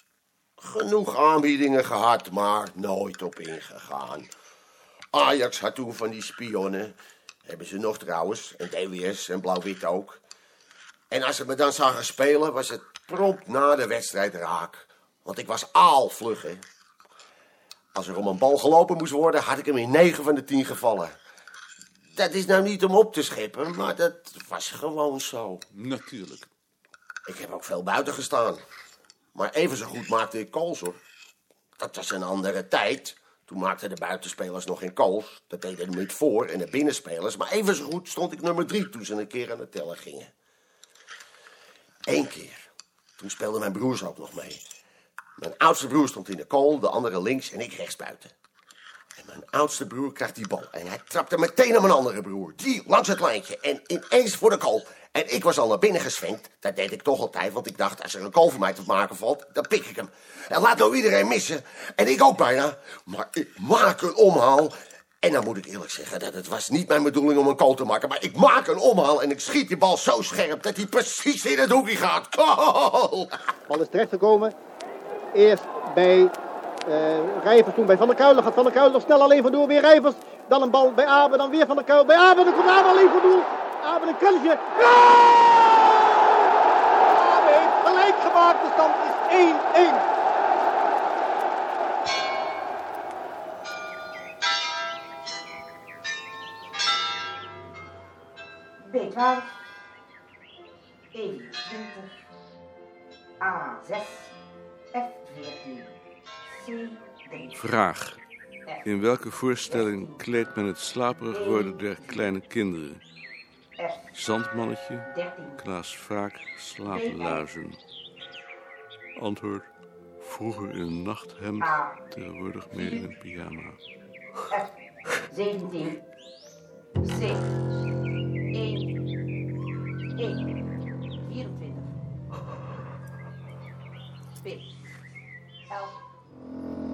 Genoeg aanbiedingen gehad, maar nooit op ingegaan. Ajax had toen van die spionnen. Hebben ze nog trouwens. En DWS en Blauw-Wit ook. En als ze me dan zagen spelen, was het prompt na de wedstrijd raak. Want ik was aalvlug, hè. Als er om een bal gelopen moest worden, had ik hem in 9 van de 10 gevallen. Dat is nou niet om op te scheppen, maar dat was gewoon zo. Natuurlijk. Ik heb ook veel buiten gestaan. Maar even zo goed maakte ik kools, hoor. Dat was een andere tijd. Toen maakten de buitenspelers nog geen kools. Dat deden de voor en de binnenspelers. Maar even zo goed stond ik nummer drie toen ze een keer aan het tellen gingen. Eén keer. Toen speelden mijn broers ook nog mee. Mijn oudste broer stond in de kool, de andere links en ik rechts buiten. En mijn oudste broer krijgt die bal. En hij trapte meteen naar mijn andere broer. Die langs het lijntje en ineens voor de kool. En ik was al naar binnen geswenkt. Dat deed ik toch altijd, want ik dacht, als er een kool voor mij te maken valt, dan pik ik hem. En laat nou iedereen missen. En ik ook bijna. Maar ik maak een omhaal. En dan moet ik eerlijk zeggen dat het was niet mijn bedoeling om een kool te maken. Maar ik maak een omhaal en ik schiet die bal zo scherp dat hij precies in het hoekje gaat. Goal! Bal is terechtgekomen. Eerst bij eh Rijvers, toen bij Van der Kuil. Dan gaat Van der Kuil nog snel alleen vandoor. Weer Rijvers. Dan een bal bij Abe, dan weer Van der Kuil. Bij Abe, dan komt Abe alleen vandoor. Abe een kruisje. Ja! Abe heeft gelijk gemaakt. De stand is 1-1. B12, E20, A6, F14, C3. Vraag. In welke voorstelling kleedt men het slaperig worden der kleine kinderen? Zandmannetje, Klaas Vaak, slaapluizen. Antwoord. Vroeger in een nachthemd, tegenwoordig meer in een pyjama. 17. 7.